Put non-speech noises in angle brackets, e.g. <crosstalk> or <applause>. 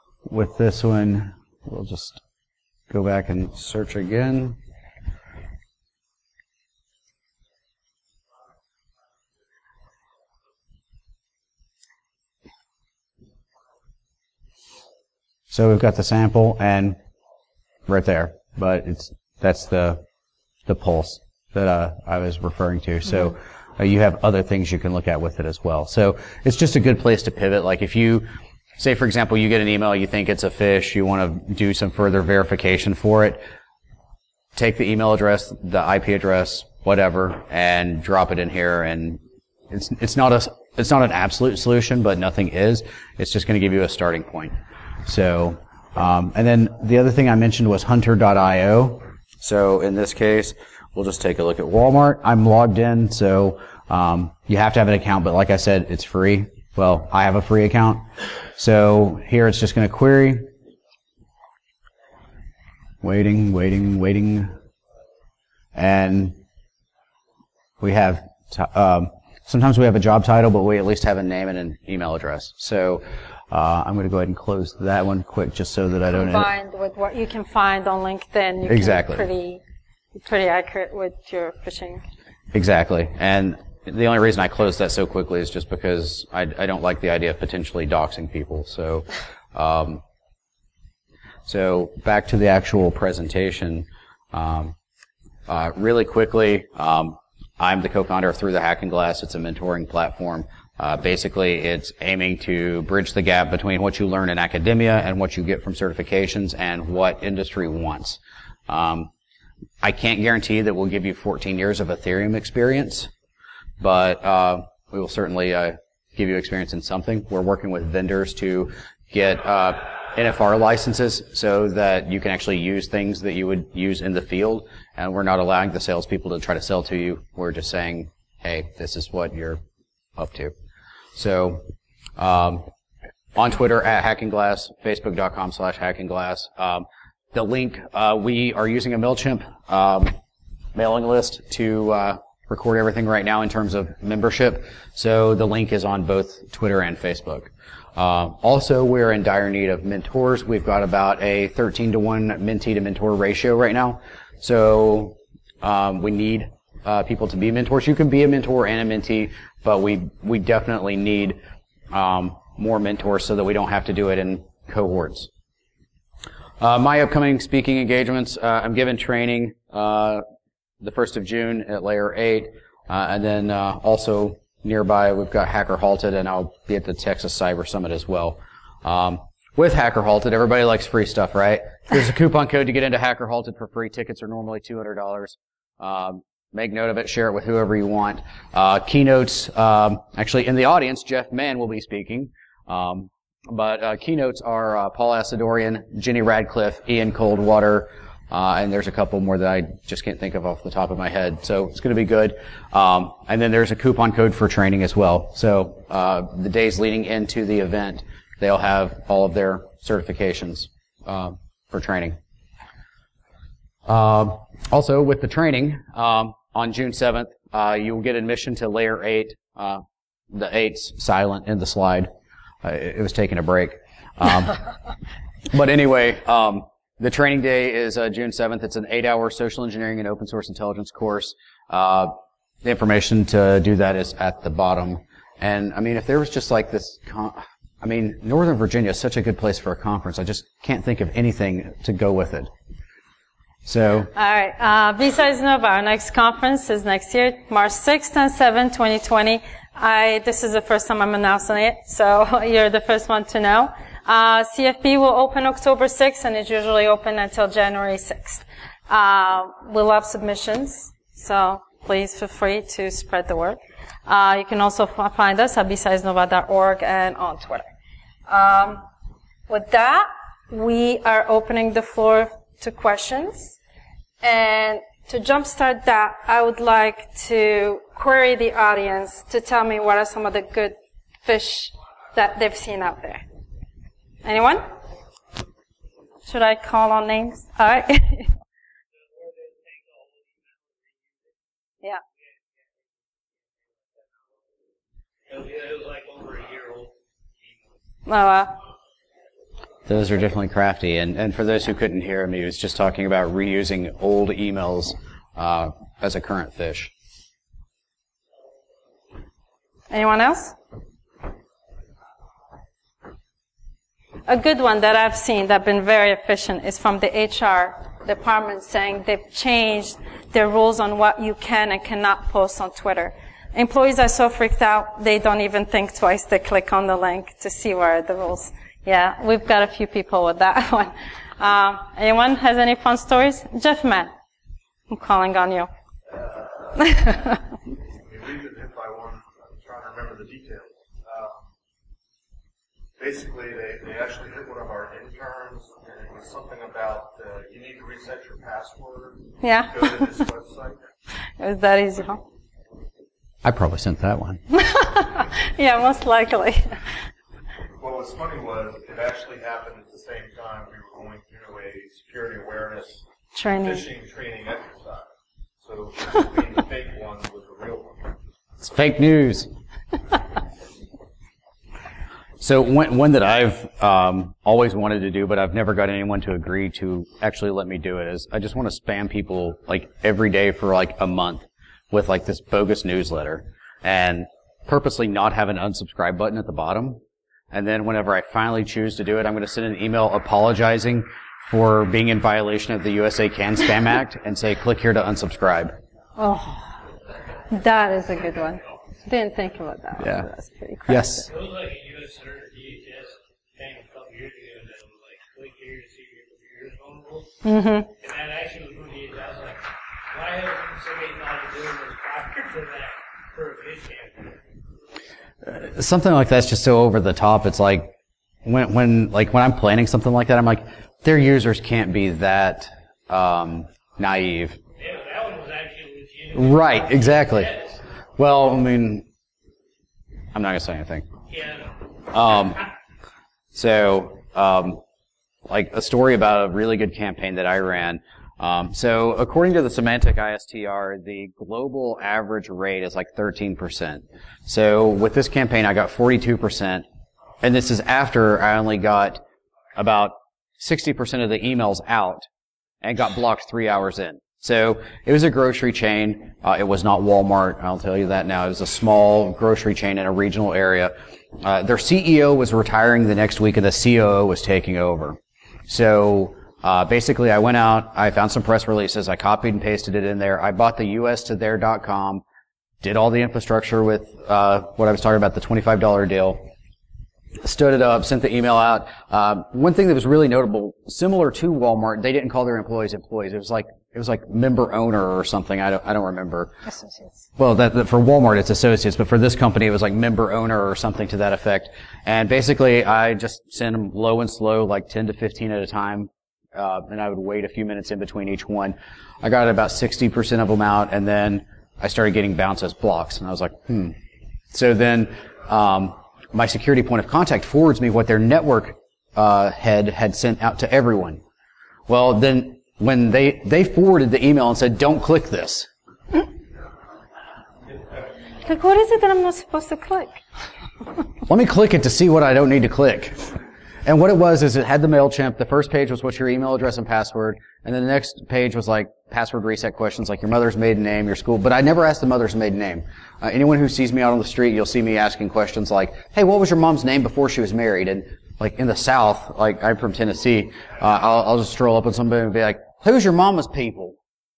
with this one, we'll just go back and search again. So we've got the sample and right there, but it's that's the the pulse that uh, I was referring to. So uh, you have other things you can look at with it as well. So it's just a good place to pivot. Like if you say, for example, you get an email, you think it's a phish, you want to do some further verification for it. Take the email address, the IP address, whatever, and drop it in here. And it's it's not a it's not an absolute solution, but nothing is. It's just going to give you a starting point. So, um, and then the other thing I mentioned was hunter.io. So in this case, we'll just take a look at Walmart. I'm logged in, so um, you have to have an account, but like I said, it's free. Well, I have a free account. So here it's just going to query. Waiting, waiting, waiting. And we have, um, sometimes we have a job title, but we at least have a name and an email address. So uh, I'm going to go ahead and close that one quick just so that I don't. Combined with what you can find on LinkedIn, you Exactly. pretty, pretty accurate with your phishing. Exactly. And the only reason I closed that so quickly is just because I, I don't like the idea of potentially doxing people. So, um, so back to the actual presentation. Um, uh, really quickly, um, I'm the co-founder of Through the Hacking Glass. It's a mentoring platform. Uh, basically, it's aiming to bridge the gap between what you learn in academia and what you get from certifications and what industry wants. Um, I can't guarantee that we'll give you 14 years of Ethereum experience, but uh, we will certainly uh, give you experience in something. We're working with vendors to get uh, NFR licenses so that you can actually use things that you would use in the field, and we're not allowing the salespeople to try to sell to you. We're just saying, hey, this is what you're up to. So um, on Twitter at HackingGlass, Facebook.com slash HackingGlass. Um, the link, uh, we are using a MailChimp um, mailing list to uh, record everything right now in terms of membership. So the link is on both Twitter and Facebook. Uh, also, we're in dire need of mentors. We've got about a 13 to 1 mentee to mentor ratio right now. So um, we need uh, people to be mentors. You can be a mentor and a mentee, but we we definitely need um, more mentors so that we don't have to do it in cohorts. Uh, my upcoming speaking engagements, uh, I'm given training uh, the 1st of June at Layer 8, uh, and then uh, also nearby we've got Hacker Halted, and I'll be at the Texas Cyber Summit as well. Um, with Hacker Halted, everybody likes free stuff, right? There's a coupon code to get into Hacker Halted for free. Tickets are normally $200. Um, make note of it. Share it with whoever you want. Uh, keynotes, um, actually in the audience, Jeff Mann will be speaking. Um, but uh, keynotes are uh, Paul Asadoorian, Jenny Radcliffe, Ian Coldwater, uh, and there's a couple more that I just can't think of off the top of my head. So it's going to be good. Um, and then there's a coupon code for training as well. So uh, the days leading into the event, they'll have all of their certifications uh, for training. Uh, also, with the training um, on June 7th, uh, you will get admission to Layer 8. Uh, the 8's silent in the slide. Uh, it, it was taking a break. Um, <laughs> but anyway, um, the training day is uh, June 7th. It's an eight-hour social engineering and open source intelligence course. Uh, the information to do that is at the bottom. And I mean, if there was just like this, con- I mean, Northern Virginia is such a good place for a conference. I just can't think of anything to go with it. So, All right. Uh, BSides NoVA, our next conference is next year, March 6th and 7th, 2020. I, this is the first time I'm announcing it, so <laughs> you're the first one to know. Uh, CFP will open October 6th and it's usually open until January 6th. Uh, we love submissions, so please feel free to spread the word. Uh, you can also find us at bsidesnova.org and on Twitter. Um, with that, we are opening the floor to questions. And to jumpstart that, I would like to query the audience to tell me what are some of the good fish that they've seen out there. Anyone? Should I call on names? All right. <laughs> yeah. It was, oh, those are definitely crafty. And, and for those who couldn't hear him, he was just talking about reusing old emails uh, as a current phish. anyone else? A good one that I've seen that's been very efficient is from the HR department saying they've changed their rules on what you can and cannot post on Twitter. Employees are so freaked out, they don't even think twice. They click on the link to see where are the rules. Yeah, we've got a few people with that <laughs> one. Um, anyone has any fun stories? Jeff Mann, I'm calling on you. I mean, even if I want, I'm trying to remember the details. Um, basically, they, they actually hit one of our interns, and it was something about uh, you need to reset your password. Yeah, Go to this website. <laughs> it was that easy, huh? I probably sent that one. <laughs> Yeah, most likely. What was funny was it actually happened at the same time we were going through a security awareness Training. phishing training exercise. So between the fake one was the real one. It's fake news. so one, one that I've um, always wanted to do, but I've never got anyone to agree to actually let me do it, is I just want to spam people like every day for like a month with like this bogus newsletter and purposely not have an unsubscribe button at the bottom. And then whenever I finally choose to do it, I'm going to send an email apologizing for being in violation of the USA Can Spam Act and say click here to unsubscribe. Oh, that is a good one. Didn't think about that. one. Yeah. That's pretty crazy. Yes. It was like a US Senator DHS thing a couple years ago that was like, click here to see if your computer's vulnerable. Mm-hmm. And that actually was from DHS. I was like, why hasn't somebody thought of doing this prior to that for a phish campaign? Something like that's just so over the top. It's like when when like when I'm planning something like that, I'm like, their users can't be that um, naive. Yeah, that one was actually legitimate. Right, exactly. Well, I mean, I'm not gonna say anything. Yeah. Um, so, um, like a story about a really good campaign that I ran. Um, so, according to the Symantec ISTR, the global average rate is like 13%. So, with this campaign, I got 42%, and this is after I only got about 60% of the emails out and got blocked three hours in. So it was a grocery chain. Uh, it was not Walmart. I'll tell you that now. It was a small grocery chain in a regional area. Uh, their CEO was retiring the next week, and the COO was taking over. So Uh, basically, I went out, I found some press releases, I copied and pasted it in there. I bought the US to their.com, did all the infrastructure with uh, what I was talking about, the $25 deal, stood it up, sent the email out. Um, one thing that was really notable, similar to Walmart, they didn't call their employees employees. It was like it was like member owner or something. I don't I don't remember. Associates. Well, that, that for Walmart it's associates, but for this company it was like member owner or something to that effect. And basically, I just sent them low and slow, like 10 to 15 at a time, uh, and I would wait a few minutes in between each one. I got about 60% of them out, and then I started getting bounces blocks, and I was like, hmm. So then, um, my security point of contact forwards me what their network uh, head had sent out to everyone. Well, then when they they forwarded the email and said, "Don't click this," Like, what is it that I'm not supposed to click? let me click it to see what I don't need to click. And what it was is it had the MailChimp. The first page was what's your email address and password. And then the next page was like password reset questions like your mother's maiden name, your school. But I never asked the mother's maiden name. Uh, anyone who sees me out on the street, you'll see me asking questions like, hey, what was your mom's name before she was married? And like in the South, like I'm from Tennessee, uh, I'll, I'll just stroll up on somebody and be like, who's your mama's people?